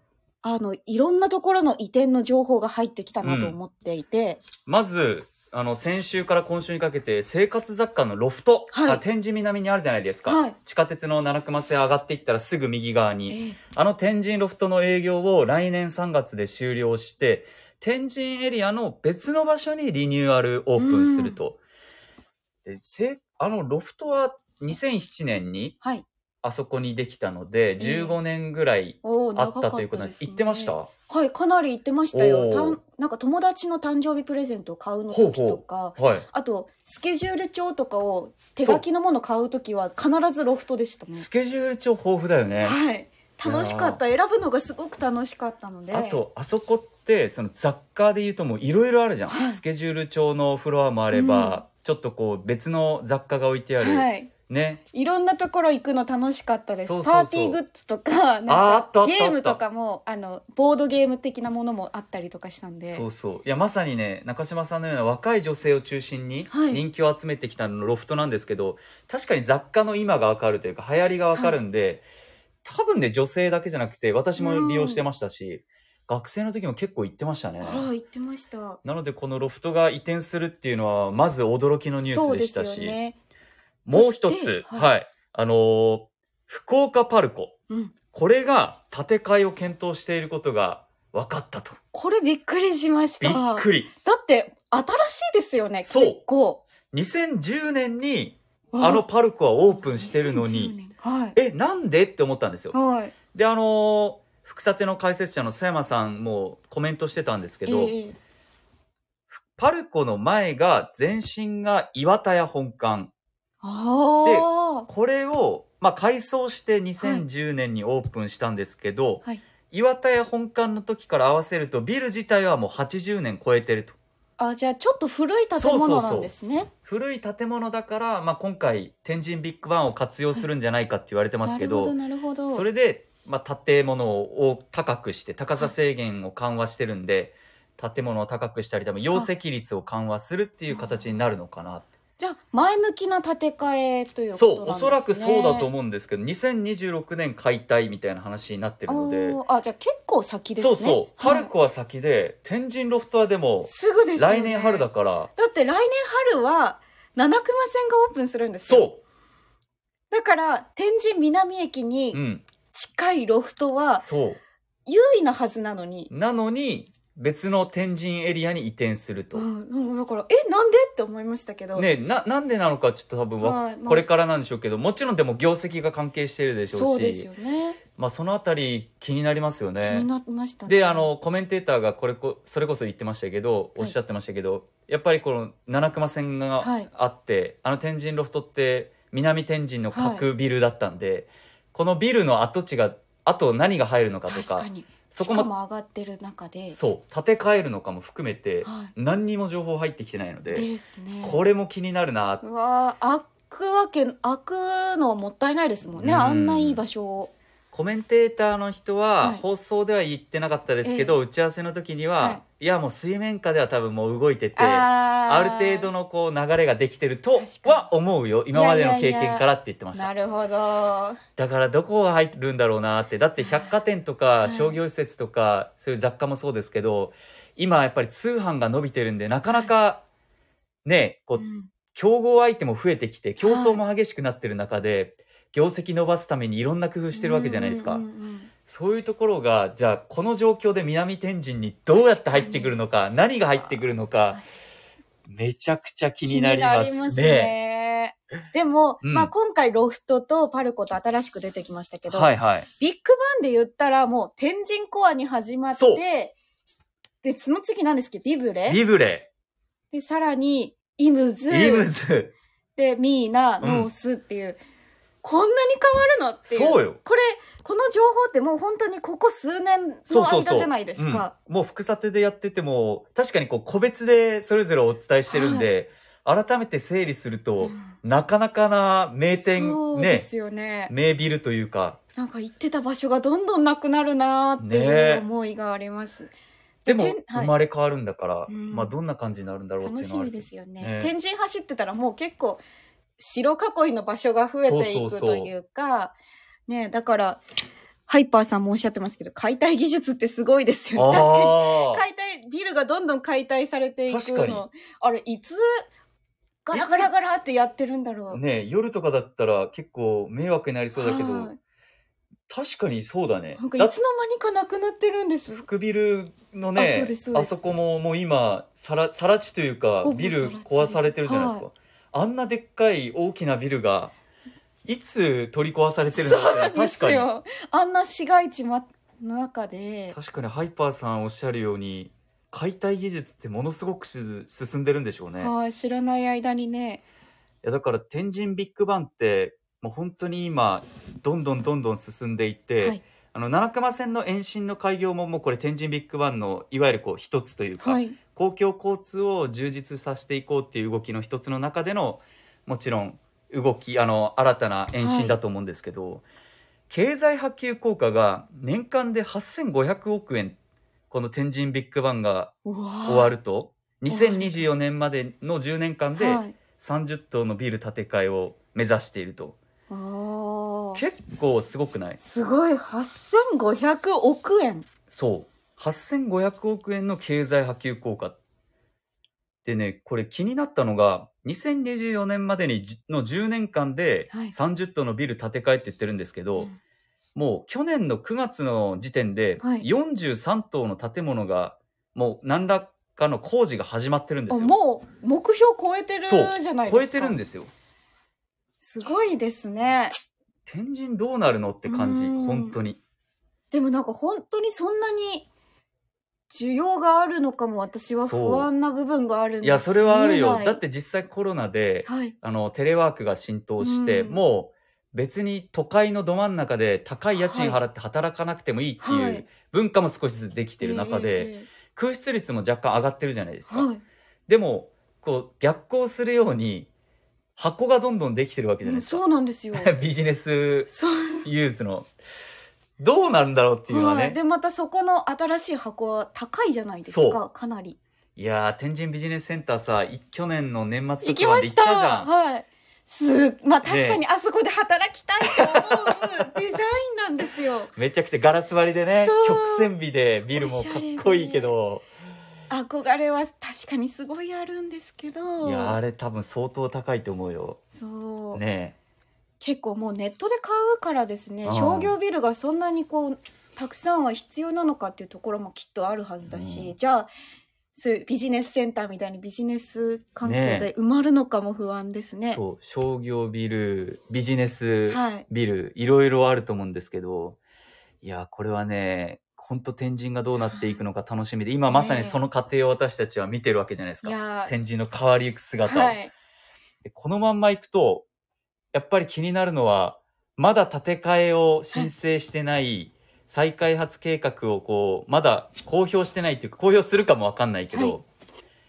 あの、いろんなところの移転の情報が入ってきたなと思っていて、まずあの先週から今週にかけて生活雑貨のロフトはいが天神南にあるじゃないですか、はい地下鉄の七熊線上がっていったらすぐ右側にええあの天神ロフトの営業を来年3月で終了して、天神エリアの別の場所にリニューアルオープンすると。でせあのロフトは2007年にはい。あそこにできたので、ええ15年ぐらいおーあ長っかったたということなんでです。す、ね。行ってましたはい、かなり行ってましたよ。おーたんなんか友達の誕生日プレゼントを買うの時とか、はい。あと、スケジュール帳とかを手書きのもの買う時は必ずロフトでしたね。スケジュール帳豊富だよね。はい。楽しかった。選ぶのがすごく楽しかったので。あと、あそこって、その雑貨で言うともういろいろあるじゃん。はいスケジュール帳のフロアもあれば、ちょっとこう別の雑貨が置いてある、はい。ねいろんなところ行くの楽しかったです。そうそうそうパーティーグッズとか、なんあーあかったあったゲームとかも、あの、ボードゲーム的なものもあったりとかしたんでそ。うそういやまさにね中島さんのような若い女性を中心にはい人気を集めてきたのロフトなんですけど、確かに雑貨の今がわかるというか流行りがわかるんで、多分ね女性だけじゃなくて私も利用してましたし、学生の時も結構行ってましたね。はい、行ってました。なのでこのロフトが移転するっていうのはまず驚きのニュースでしたそうし、ですよね。もうそ一してつ、はい、はい。あのー福岡パルコうん。これが建て替えを検討していることが分かったとこれびっくりしましびた。っだくりって、新しいですよね。そう結構。 2010年にわあのパルコはオープンしてるのに。はい。えなんでって思ったんですよはい。であのー福さての解説者の佐山さんもコメントしてたんですけど、ええパルコの前が前身が岩田屋本館ああ。これを、まあ、改装して2010年にオープンしたんですけど、はい岩田屋本館の時から合わせるとビル自体はもう80年超えてるとあ、じゃあちょっと古い建物なんですね。古い建物だから、まあ、今回天神ビッグバンを活用するんじゃないかって言われてますなけるど,、ほど、なるほど。それで、まあ、建物を高くして高さ制限を緩和してるんで、建物を高くしたり多分容積率を緩和するっていう形になるのかなじゃあ、前向きな建て替えということなんそうですね。おそらくそうだと思うんですけど2026年解体みたいな話になってるので。あーあじゃあ結構先ですねそうそう、は春子は先で天神ロフトはでもい、すぐですよね来年春だからだって来年春は七熊線がオープンするんですよそだから天神南駅ううにん近いロフトはそう優位なはずなのに、なのに別の天神エリアに移転すると、うん、うんだからえなんでって思いましたけど、ねななんでなのかちょっと多分わ、はいまあこれからなんでしょうけどもちろんでも業績が関係しているでしょそううしですよねまあ、そのあたり気になりますよ気にねなりましたねであのコメンテーターがこれこそれこそ言ってましたけどおはいっしゃってましたけど、やっぱりこの七熊線がはいあって、あの天神ロフトって南天神の各ビルだったんで、このビルの跡地があと何が入るのかと確かかにそこ地も価も上がってる中でそう建て替えるのかも含めて、は何にも情報入ってきてないので、ですねこれも気になるなうわー開くわけ開くのもったいないですもんねうんあんないい場所をコメンテーターの人ははい放送では言ってなかったですけど、打ち合わせの時には、、はいやもう水面下では多分もう動いててああるー程度のこう流れができてると確かには思うよ今までの経験からって言ってましたなるほどだからどこが入るんだろうなってだって百貨店とはかい商業施設とかそういう雑貨もそうですけど今やっぱり通販が伸びてるんでなかなかねこううん競合相手も増えてきて競争も激しくなってる中で、業績伸ばすためにいろんな工夫してるわけじゃないですか、うんうんうんそういうところがじゃあこの状況で南天神にどうやって入ってくるのか何が入ってくるのかめちゃくちゃ気になりま気すにねなりますねでも、うんまあ今回ロフトとパルコと新しく出てきましたけど、はいはいビッグバンで言ったらもう天神コアに始まっそうて、で、その次なんですっけど、ビブレリブレで、さらに、イムズ、イブズで、ミーナ、うんノースっていう、こんなに変わるのっていう。そうよこれ、この情報ってもう本当にここ数年そうのそうそ間うじゃないですか。うんもう複雑でやってても確かにこう個別でそれぞれお伝えしてるんで、改めて整理すると、なかなかな名そ店うでねすよね名ビルというかなんか行ってた場所がどんどんなくなるなーってねいえう思いがあります。でもてんは生いまれ変わるんだから、うんまあどんな感じになるんだろうっ楽ていうしのはあみるですよね。ね天神走ってたらもう結構城囲いの場所が増えていそうそくうそとういうか、ねだから、ハイパーさんもおっしゃってますけど、解体技術ってすごいですよね。確かに。あー解体、ビルがどんどん解体されていく確かにの。あれ、いつ、ガラガラガラってやってるんだろう。ね夜とかだったら結構迷惑になりそうだけど、はい確かにそうだねなんかいだっつの間にかなくなってるんです。福ビルのねあそうですそうですそこももう今さらさら地というかほぼビルさら地です壊されてるじゃないですか、あんなでっかい大きなビルがいつ取り壊されてるのかって確ですかによ。あんな市街地まの中で、確かにハイパーさんおっしゃるように解体技術ってものすごくし進んでるんでしょうね、いはい知らない間にね、やだから天神ビッグバンってもう本当に今どんどんどんどん進んでいって、はいあの七熊線の延伸の開業ももうこれ天神ビッグワンのいわゆるこう一つというか、はい公共交通を充実させていこうっていう動きの一つの中でのもちろん動きあの新たな延伸だと思うんですけど、経済波及効果が年間で8500億円この天神ビッグバンがうわー終わると2024年までの10年間ではい、 30棟のビル建て替えを目指しているとあー結構すごくないすごい8500億円そう8500億円の経済波及効果でねこれ気になったのが2024年までにじの10年間ではい30棟のビル建て替えって言ってるんですけど、うんもう去年の9月の時点ではい43棟の建物がもう何らかの工事が始まってるんであすよ。もう目標超えてるそうじゃないですか超えてるんですよ。すごいですね天神どうなるのって感じうん本当に。でもなんか本当にそんなに需要があるのかも私は不安な部分があるんですいやそれはある見よえないだって実際コロナで、はいあの、テレワークが浸透して、うんもう別に都会のど真ん中で高い家賃払って働かなくてもいいってはいいう文化も少しずつできてる中で、ええ空室率も若干上がってるじゃないですか。はいでも、こう逆行するように箱がどんどんできてるわけじゃないですか。そうなん ですよビジネスそうユーズの。どうなるんだろうっていうのははい、ねで。またそこの新しい箱は高いじゃないですそかかなりいやー、天神ビジネスセンターさ、い去年の年末行ときかままで行しったたじゃん。はいすまあ確かねにあそこで働きたいと思うデザインなんです よめちゃくちゃガラス張りでねそう、曲線美でビルもかっこいいけど、憧れは確かにすごいあるんですけどいやあれ多分相当高いと思うよ。そう、ね結構もうネットで買うからですねうん商業ビルがそんなにこうたくさんは必要なのかっていうところもきっとあるはずだし、うんじゃあそういうビジネスセンターみたいにビジネス関係ねで埋まるのかも不安ですえね。そう商業ビルビジネスはいビル、い、ろいろあると思うんですけどいやこれはね本当天神がどうなっていくのか楽しみで今まさにその過程を私たちは見てるわけじゃないですいかやー天神の変わりゆく姿を、はい、でこのまんまいくとやっぱり気になるのはまだ建て替えを申請してない、再開発計画をこうまだ公表してないというか公表するかもわかんないけど、は